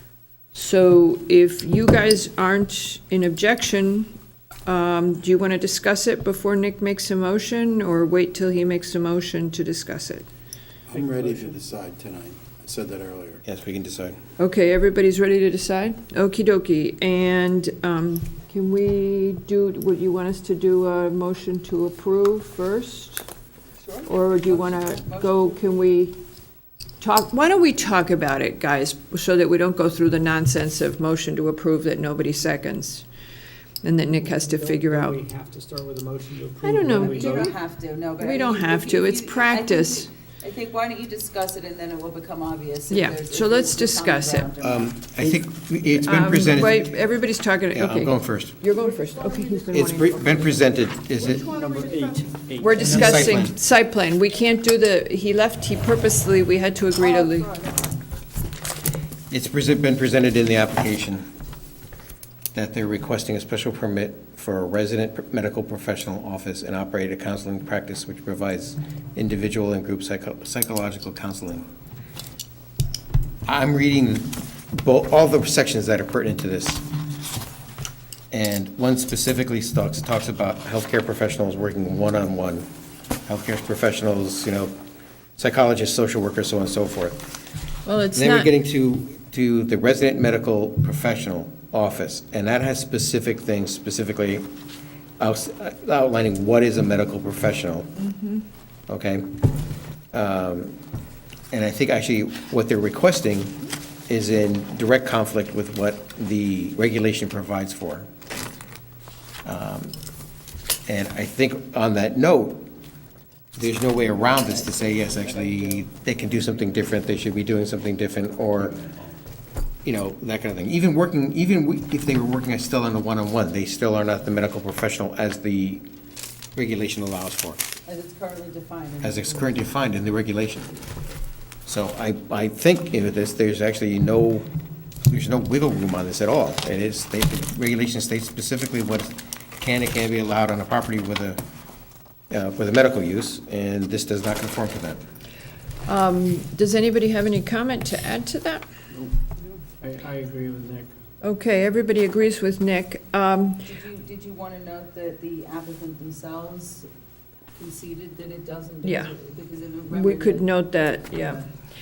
So if you guys aren't in objection, um, do you want to discuss it before Nick makes a motion, or wait till he makes a motion to discuss it? I'm ready to decide tonight. I said that earlier. Yes, we can decide. Okay, everybody's ready to decide? Okey dokey. And um, can we do, would you want us to do a motion to approve first? Or do you want to go, can we talk, why don't we talk about it, guys, so that we don't go through the nonsense of motion to approve that nobody seconds? And that Nick has to Don't- figure don't out. We have to start with a motion to approve. I don't and then know. we Do vote? you- You don't have to, no, but. We I don't think if have you- to. if It's you- I think practice. you- I think, why don't you discuss it and then it will become obvious. if Yeah, there's- if so let's there's common discuss it. ground or not. Um, I think it's been Um, presented. Wait, everybody's talking, Yeah, I'm okay. going first. You're going first. Okay, he's been It's wanting- pre- been presented, is it? Number eight. eight. We're then site discussing plan. site plan. We can't do the, he left, he purposely, we had to agree to leave. It's presen- been presented in the application that they're requesting a special permit for a resident pr- medical professional office and operate a counseling practice which provides individual and group psycho- psychological counseling. I'm reading bo- all the sections that are pertinent to this. And one specifically talks, talks about healthcare professionals working one-on-one, healthcare professionals, you know, psychologists, social workers, so on and so forth. Well, it's Then we're not, getting to, to the resident medical professional office, and that has specific things, specifically outs- outlining what is a medical professional. Mm-hmm. Okay? Um, And I think actually what they're requesting is in direct conflict with what the regulation provides for. Um, And I think on that note, there's no way around this to say, yes, actually, they can do something different, they should be doing something different, or, you know, that kind of thing. Even working, even we- if they were working still on a one-on-one, they still are not the medical professional as the regulation allows for, As it's currently defined. in as the it's currently defined in the regulation. So I, I think in this, there's actually no, there's no wiggle room on this at all. It is, they- the regulation states specifically what can and can't be allowed on a property with a, uh, with a medical use, and this does not conform to that. um, does anybody have any comment to add to that? I, I agree with Nick. Okay, everybody agrees with Nick. Um, Did you, did you want to note that the applicant themselves conceded that it doesn't? because Yeah. it- Because of. a We could remedy? note that, yeah.